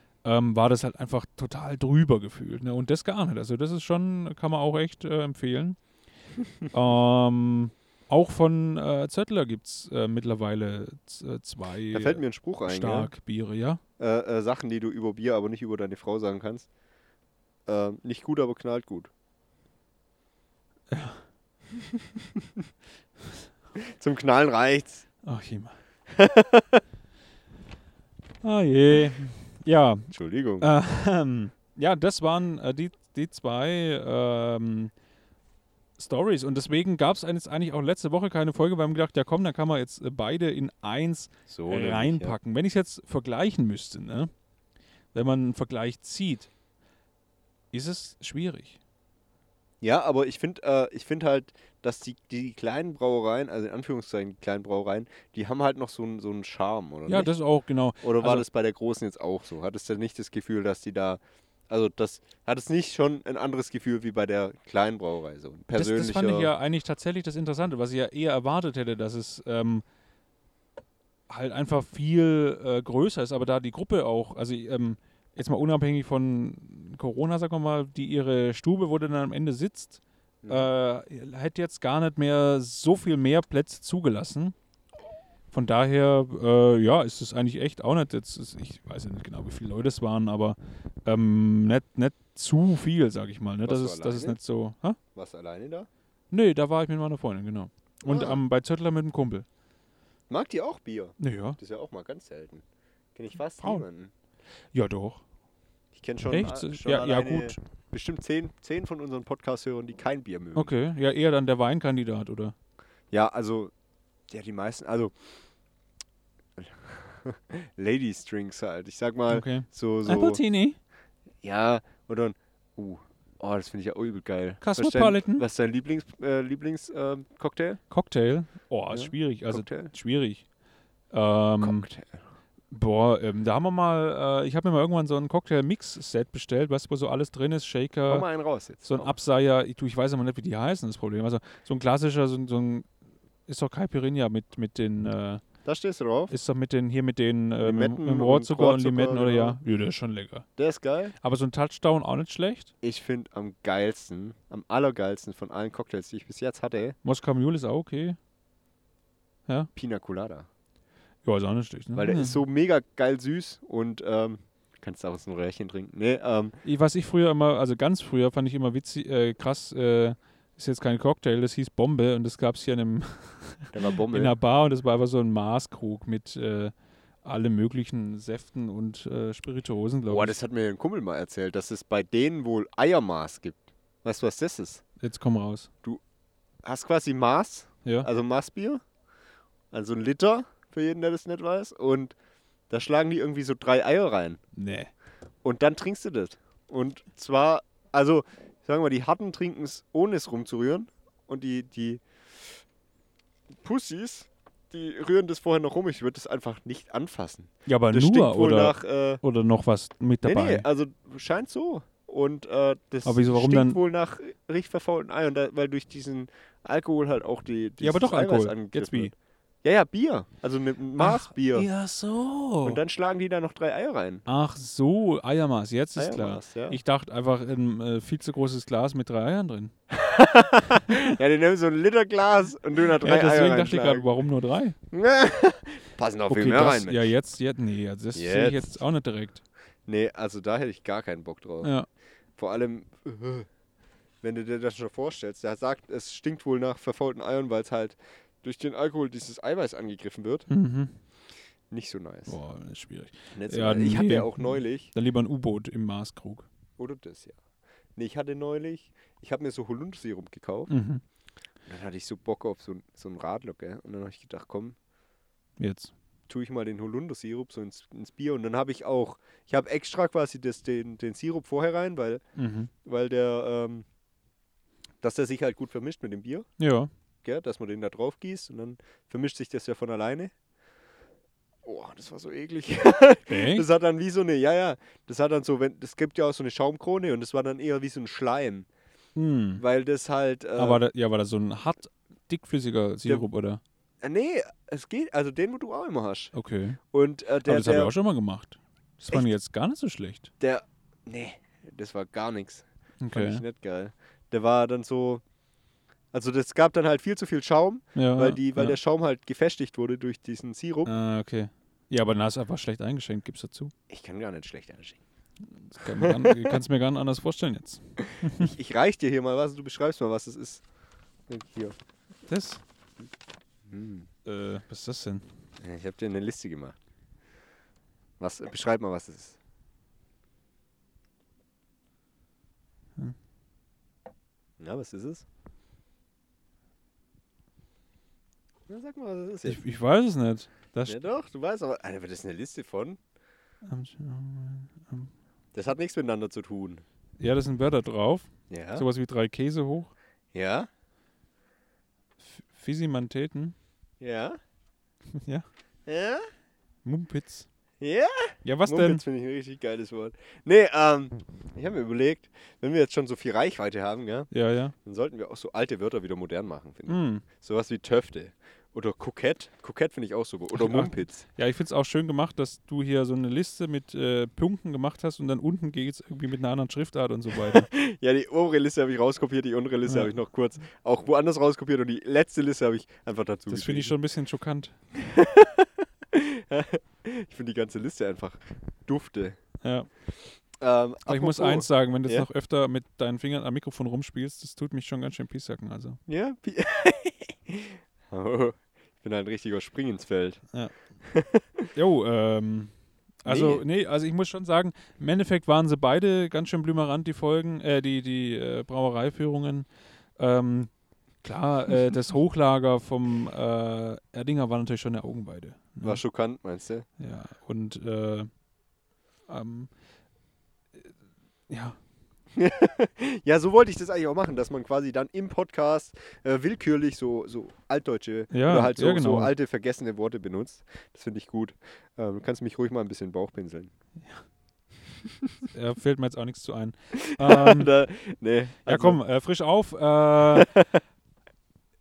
ähm, war das halt einfach total drüber gefühlt. Ne? Und das gar nicht. Also das ist schon, kann man auch echt äh, empfehlen. ähm, auch von äh, Zöttler gibt es äh, mittlerweile z- äh, zwei Da fällt mir ein Spruch ein, gell? stark Biere, ja. Äh, äh, Sachen, die du über Bier, aber nicht über deine Frau sagen kannst. Äh, nicht gut, aber knallt gut. Zum Knallen reicht's. Ach jemand. ah je. Ja, Entschuldigung. Ähm, ja, das waren äh, die, die zwei ähm, Stories. Und deswegen gab es eigentlich auch letzte Woche keine Folge, weil wir haben gedacht, ja komm, dann kann man jetzt äh, beide in eins so reinpacken. Wenn ich es jetzt vergleichen müsste, ne? wenn man einen Vergleich zieht, ist es schwierig. Ja, aber ich finde äh, ich find halt, dass die, die kleinen Brauereien, also in Anführungszeichen die kleinen Brauereien, die haben halt noch so einen so einen Charme, oder Ja, nicht? das auch, genau. Oder war also- das bei der Großen jetzt auch so? Hattest du nicht das Gefühl, dass die da, also das, hat es nicht schon ein anderes Gefühl wie bei der kleinen Brauerei so? Ein Das, das persönlicher, fand ich ja eigentlich tatsächlich das Interessante, was ich ja eher erwartet hätte, dass es ähm, halt einfach viel äh, größer ist, aber da die Gruppe auch, also ähm, jetzt mal unabhängig von Corona, sagen wir mal, die ihre Stube, wo du dann am Ende sitzt, Mhm. äh, hätte jetzt gar nicht mehr so viel mehr Plätze zugelassen. Von daher, äh, ja, ist es eigentlich echt auch nicht, jetzt ist, ich weiß ja nicht genau, wie viele Leute es waren, aber ähm, nicht, nicht zu viel, sag ich mal. Ne? Das, Warst du ist, das ist alleine? nicht so. Hä? Warst du alleine da? Nee, da war ich mit meiner Freundin, genau. Und Ah. am, bei Zöttler mit dem Kumpel. Mag die auch Bier? Naja, Das ist ja auch mal ganz selten. Kenne ich fast Braun. niemanden. ja doch. Ich kenne schon, Echt? a- schon Ja, ja, alleine gut. bestimmt zehn, zehn von unseren Podcast-Hörern, die kein Bier mögen. Okay, ja, eher dann der Weinkandidat, oder? Ja, also, ja, die meisten, also Ladies Drinks halt. Ich sag mal, Okay. so, so. Ein Martini? Ja, oder ein, uh, oh, das finde ich ja übel geil. Was ist dein- Cosmopolitan? Was ist dein Lieblings, äh, Lieblings ähm, Cocktail? Cocktail? Oh, ist Ja, schwierig. Also, Cocktail? schwierig. Ähm, Cocktail. boah, ähm, da haben wir mal, äh, ich habe mir mal irgendwann so einen Cocktail-Mix-Set bestellt, weißt du, wo so alles drin ist, Hau Shaker, mal einen raus jetzt. so ein Abseier, ich, du, ich weiß aber nicht, wie die heißen, das Problem. Also so ein klassischer, so, ein- so ein, ist doch Caipirinha mit, mit den, äh, Da stehst du drauf. ist doch mit den, hier mit den, äh, mit, Limetten mit und dem Rohrzucker und Rohrzucker, Limetten oder genau. ja. Ja, der ist schon lecker. Der ist geil. Aber so ein Touchdown auch nicht schlecht. Ich finde am geilsten, am allergeilsten von allen Cocktails, die ich bis jetzt hatte, Moskau Mule ist auch okay. Pina Colada. Ja, ist auch nicht schlecht. Ne? Weil der ist so mega geil süß und ähm, kannst du aus einem Röhrchen trinken. Nee, ähm, Ich- Was ich früher immer, also ganz früher fand ich immer witzig, äh, krass, äh, ist jetzt kein Cocktail, das hieß Bombe und das gab es hier in, einem, der war in Bombe. einer Bar und das war einfach so ein Maßkrug mit äh, allem möglichen Säften und äh, Spirituosen, glaube Boah, ich. das hat mir ein Kumpel mal erzählt, dass es bei denen wohl Eiermaß gibt. Weißt du, was das ist? Jetzt komm raus. Hast quasi Maß, Ja. also Maßbier, also ein Liter, für jeden, der das nicht weiß. Und da schlagen die irgendwie so drei Eier rein. nee. Und dann trinkst du das. Und zwar, also, sagen wir mal, die Harten trinken es, ohne es rumzurühren. Und die, die Pussys, die rühren das vorher noch rum. Ich würde das einfach nicht anfassen. Ja, aber Das nur stinkt wohl oder, nach. Äh, oder noch was mit nee, dabei. nee, also scheint so. Und äh, das Aber wieso, warum stinkt dann- wohl nach richtig verfaulten Eiern, da, weil durch diesen Alkohol halt auch die. ja, dieses aber doch Eiweiß Alkohol. angegriffen Jetzt wie? wird. Ja, ja, Bier. Also mit einem Maß Ach, Bier. Ja, so. Und dann schlagen die da noch drei Eier rein. Ach so, Eiermaß, jetzt ist Eiermaß, klar. ja. Ich dachte einfach ein äh, viel zu großes Glas mit drei Eiern drin. Ja, die nehmen so ein Liter Glas und tun da drei ja, deswegen Eier dachte ich reinschlagen. gerade, warum nur drei? Passen auf Okay, viel mehr das, rein, Mensch. ja, jetzt, jetzt, nee, also das sehe ich Jetzt. jetzt auch nicht direkt. Nee, also da hätte ich gar keinen Bock drauf. Ja. Vor allem, äh, wenn du dir das schon vorstellst, der sagt, es stinkt wohl nach verfaulten Eiern, weil es halt durch den Alkohol dieses Eiweiß angegriffen wird. Mhm. Nicht so nice. Boah, das ist schwierig. Nicht so ja, nice. äh, Ich hatte nee. ja auch neulich, Dann lieber ein U-Boot im Maßkrug. oder das ja. Nee, ich hatte neulich, ich habe mir so Holundersirup gekauft. Mhm. Und dann hatte ich so Bock auf so, ein- so einen Radler, gell? Und dann habe ich gedacht, komm, Jetzt. tue ich mal den Holundersirup so ins, ins Bier. Und dann habe ich auch, ich habe extra quasi das, den, den Sirup vorher rein, weil Mhm. weil der, ähm, dass der sich halt gut vermischt mit dem Bier, Ja. gell? dass man den da drauf gießt und dann vermischt sich das ja von alleine. Oh, das war so eklig. Echt? Das hat dann wie so eine, ja, ja, das hat dann so, wenn, das gibt ja auch so eine Schaumkrone und das war dann eher wie so ein Schleim, Hm. weil das halt, äh, Aber da, ja, war das so ein hart dickflüssiger Sirup, oder? äh, nee, es geht, also den, wo du auch immer hast. Okay. Und äh, Aber der, das habe ich der, auch schon mal gemacht. Das war mir jetzt gar nicht so schlecht. der, nee, das war gar nichts. Fand ich Okay. nicht geil. Der war dann so, also das gab dann halt viel zu viel Schaum Ja, weil, die, weil Ah, ja. der Schaum halt gefestigt wurde durch diesen Sirup. Ah, okay. Ja, aber na, ist einfach schlecht eingeschenkt, gib's dazu. Ich kann gar nicht schlecht einschenken. Das kann man gar, kannst mir gar nicht anders vorstellen jetzt. Ich, ich reich dir hier mal was, du beschreibst mal, was es ist. Hier. Das? Hm. Äh, was ist das denn? Ich habe dir eine Liste gemacht. Was, beschreib mal, was es ist. Hm. Na, was ist es? Na, sag mal, was es ist jetzt. Ich, ich weiß es nicht. Das Ja doch, du weißt aber. Alter, das ist eine Liste von. Das hat nichts miteinander zu tun. Ja, das sind Wörter drauf. Ja? Sowas wie drei Käse hoch. Ja? F- Fisimantäten. Ja? ja. Ja? Mumpitz. Ja? Ja, was Mumpitz finde ich ein richtig geiles Wort. Nee, ähm, ich habe mir überlegt, wenn wir jetzt schon so viel Reichweite haben, gell, denn? Ja, ja. dann sollten wir auch so alte Wörter wieder modern machen, finde ich. Hm. Sowas wie Töfte Oder Kokett. Kokett finde ich auch super. Oder Ja. Mumpitz. Ja, ich finde es auch schön gemacht, dass du hier so eine Liste mit äh, Punkten gemacht hast und dann unten geht es irgendwie mit einer anderen Schriftart und so weiter. Ja, die obere Liste habe ich rauskopiert, die untere Liste Ja. habe ich noch kurz auch woanders rauskopiert und die letzte Liste habe ich einfach dazu das finde ich schon ein bisschen schockant. geschrieben. Ich finde die ganze Liste einfach dufte. Ja. Ähm, Aber ich muss apropos- eins sagen, wenn du jetzt Ja? noch öfter mit deinen Fingern am Mikrofon rumspielst, das tut mich schon ganz schön piesacken. Also. Ja, Pi- oh, ich bin ein richtiger Spring ins Feld. Jo, ähm, also nee. also ich muss schon sagen, im Endeffekt waren sie beide ganz schön blümerant, die Folgen, äh, die, die äh, Brauereiführungen. Ähm, klar, äh, das Hochlager vom äh, Erdinger war natürlich schon eine Augenweide. ne? War schockant, meinst du? Ja, und äh, ähm, äh, ja, Ja, so wollte ich das eigentlich auch machen, dass man quasi dann im Podcast äh, willkürlich so, so altdeutsche Ja, oder halt so, ja, so genau. alte, vergessene Worte benutzt. Das finde ich gut. Ähm, du kannst mich ruhig mal ein bisschen Bauchpinseln. äh, fällt mir jetzt auch nichts zu ein. Ähm, Oder, nee, Ja, also- komm, äh, frisch auf. Äh,